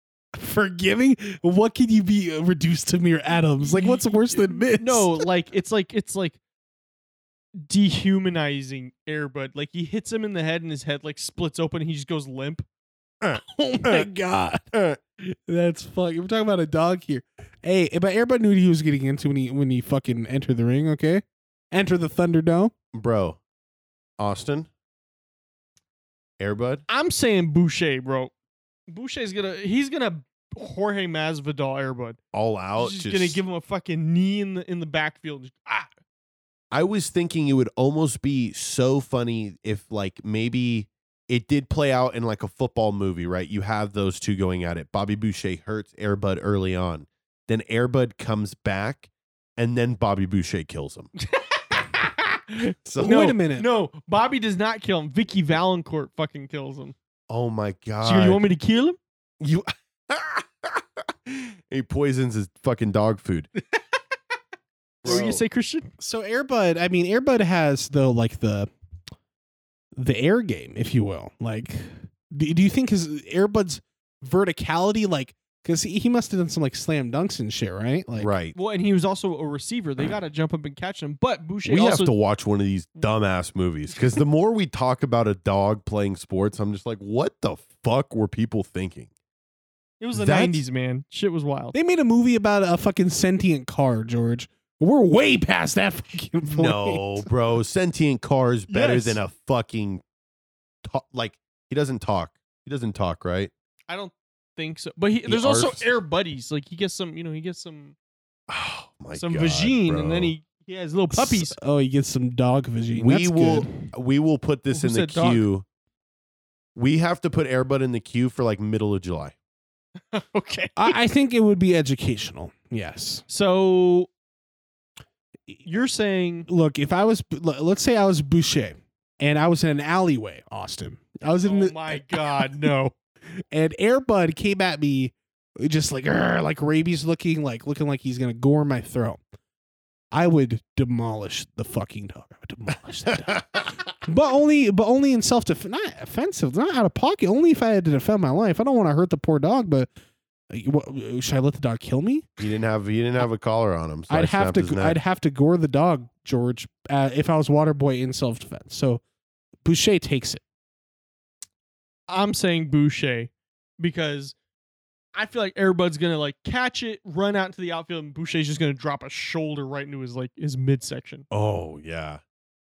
Forgiving? What can you be uh, reduced to mere atoms? Like what's worse than mist? No, like it's like it's like dehumanizing Airbud. Like he hits him in the head and his head like splits open and he just goes limp. Oh my god. That's fuck. We're talking about a dog here. Hey, but Airbud knew what he was getting into when he when he fucking entered the ring, okay? Enter the Thunderdome. Bro. Austin. Airbud. I'm saying Boucher, bro. Boucher's gonna he's gonna Jorge Masvidal Airbud. All out. he's just just- gonna give him a fucking knee in the in the backfield. Just, ah. I was thinking it would almost be so funny if like maybe it did play out in like a football movie, right? You have those two going at it. Bobby Boucher hurts Airbud early on. Then Airbud comes back and then Bobby Boucher kills him. So No. Wait a minute. No, Bobby does not kill him. Vicky Valancourt fucking kills him. oh my god. So you want me to kill him? You He poisons his fucking dog food. What were you Bro. gonna say, Christian? So Airbud, I mean Airbud has though like the the air game, if you will. Like do, do you think his Airbud's verticality like cuz he, he must have done some like slam dunks and shit, right? Like right. Well, and he was also a receiver. They gotta jump up and catch him. But Boucher We also Mm. have to watch one of these dumbass movies because the more we talk about a dog playing sports, I'm just like, what the fuck were people thinking? it was the That's- nineties, man. Shit was wild. They made a movie about a fucking sentient car, George. We're way past that fucking point. No, bro. Sentient car is better Yes. than a fucking ta- like he doesn't talk. He doesn't talk, right? I don't think so. But he, The there's also arse. air buddies. Like he gets some, you know, he gets some Oh my some God, vagine, and then bro. he he has little puppies. S- Oh, you get some dog vagine. We That's will good. we will put this Who in the said dog? queue. We have to put Airbud in the queue for like middle of July. okay. I, I think it would be educational. Yes. So you're saying Look, if I was, l- let's say I was Boucher, and I was in an alleyway, Austin. I was Oh in, the- my god, no. and Airbud came at me, uh, just like, "Arr," like rabies looking, like looking like he's gonna gore my throat. I would demolish the fucking dog. I would demolish that dog. But only, but only in self defense, not offensive, not out of pocket. Only if I had to defend my life. I don't want to hurt the poor dog, but uh, what, should I let the dog kill me? He didn't have he didn't have a collar on him. So I I'd have snapped to, his g- neck. I'd have to gore the dog, George, uh, if I was Waterboy in self defense. So Boucher takes it. I'm saying Boucher because I feel like Airbud's gonna like catch it, run out into the outfield, and Boucher's just gonna drop a shoulder right into his like his midsection. Oh yeah,